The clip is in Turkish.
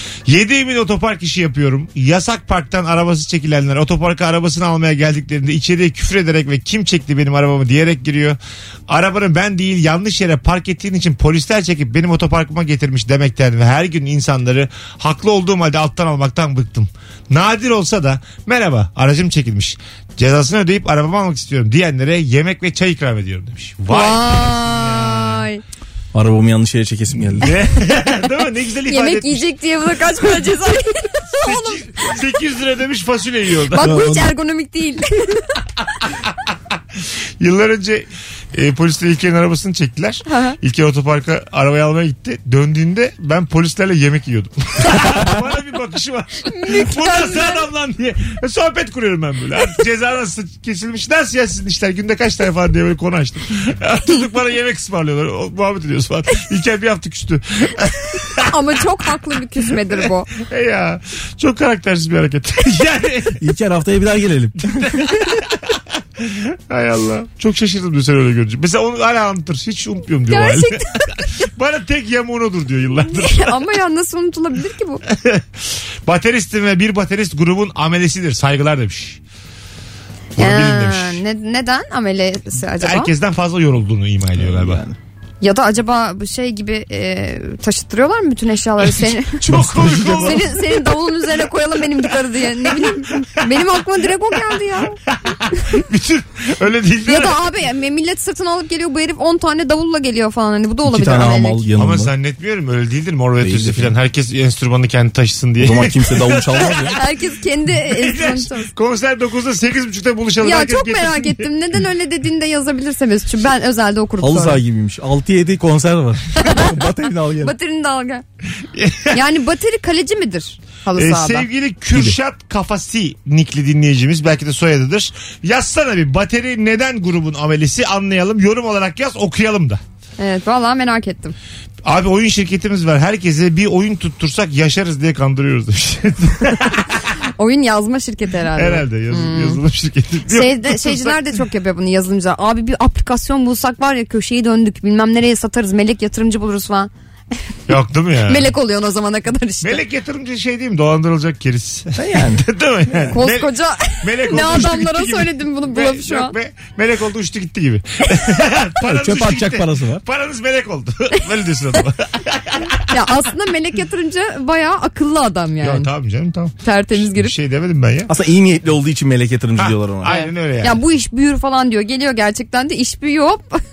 Yediğimin otopark işi yapıyorum. Yasak parktan arabası çekilenler otoparka arabasını almaya geldiklerinde içeriye küfür ederek ve kim çekti benim arabamı diyerek giriyor. Arabanın ben değil yanlış yere park ettiğin için polisler çekip benim otoparkıma getirmiş demekten ve her gün insanları haklı olduğum halde alttan almaktan bıktım. Nadir olsa da merhaba aracım çekilmiş. Cezasını ödeyip arabamı almak istiyorum diyenlere yemek ve çay ikram ediyorum demiş. Vay. Vay. Arabamı yanlış yere çekesim geldi. Değil mi? Ne güzel ifade Yemek etmiş. yiyecek diye buna kaç para ceza Oğlum 800 lira demiş fasulye yiyor. bak bu hiç ergonomik değil. Yıllar önce E, polisler İlker'in arabasını çektiler. hı. İlker otoparka arabayı almaya gitti. Döndüğünde ben polislerle yemek yiyordum. Bana bir bakışı var. Bu nasıl adam lan diye. E, Sohbet kuruyorum ben böyle. Artık ceza nasıl kesilmiş? Nasıl ya sizin işler? Günde kaç tane falan diye böyle konu açtım. Tutup bana yemek ısmarlıyorlar. O, muhabbet ediyoruz falan. İlker bir hafta küstü. Ama çok haklı bir küsmedir bu. E ya çok karaktersiz bir hareket. yani İlker haftaya bir daha gelelim. hay Allah. Çok şaşırdım dün sen öyle görünce. Mesela onu hala anlatır. Hiç unutmuyorum diyor. o halde. Gerçekten. Bana tek yamuğun odur diyor yıllardır. Ama ya nasıl unutulabilir ki bu? Bateristim ve bir baterist grubun amelesidir. Saygılar demiş. Bunu bilin Ya, demiş. ne, neden amelesi acaba? Herkesten fazla yorulduğunu ima ediyor galiba. Ya da acaba bu şey gibi e, taşıttırıyorlar mı bütün eşyaları seni? Çok komik oldu. senin, senin davulun üzerine koyalım benim gitarı diye. Ne bileyim benim aklıma direkt o geldi ya. Bütün öyle değil değil Ya mi? da abi ya millet sırtına alıp geliyor bu herif 10 tane davulla geliyor falan hani bu da İki olabilir. tane amelelik. hamal yanında. Ama zannetmiyorum öyle değildir mor ve Değildir ötesi yani. filan. Herkes enstrümanı kendi taşısın diye. O zaman kimse davul çalmaz ya. Herkes kendi enstrümanı Konser 9'da 8.30'da buluşalım. Ya Herkes çok merak getirsin. ettim. Neden öyle dediğini de yazabilirse Mesut'cum. Ben özelde okurum Halı saha sonra. gibiymiş. 6-7 konser var. Batayı da al gel. Baterinin dalga. yani bateri kaleci midir halı Ee, sahada? sevgili Kürşat Kafasi nikli dinleyicimiz belki de soyadıdır. Yazsana bir bateri neden grubun amelesi anlayalım. Yorum olarak yaz okuyalım da. Evet vallahi merak ettim. Abi oyun şirketimiz var. Herkese bir oyun tuttursak yaşarız diye kandırıyoruz demiş. Oyun yazma şirketi herhalde. Herhalde yazı- Hmm. yazılım şirketi. Bir oyun Şeyde, tuttursak- şeyciler de çok yapıyor bunu yazılımcılar. Abi bir aplikasyon bulsak var ya köşeyi döndük bilmem nereye satarız melek yatırımcı buluruz falan. Yok değil mi ya? Melek. Melek oluyorsun o zamana kadar işte. yatırımcı şey değil mi? Dolandırılacak keriz. Yani. değil mi yani? Me- Koskoca melek ne oldu, uçtu adamlara gitti gibi. söyledim bunu bu Me- lafı şu yok an. be, melek oldu uçtu gitti gibi. Paranız Çöp uçtu atacak gitti. parası var. Paranız melek oldu. Böyle diyorsun adama. Ya aslında melek yatırımcı bayağı akıllı adam yani. Ya tamam canım tamam. Tertemiz Bir girip. şey demedim ben ya. Aslında iyi niyetli olduğu için melek yatırımcı Ha, diyorlar ona. Aynen öyle yani. Ya bu iş büyür falan diyor. Geliyor gerçekten de iş büyüyor. Hop.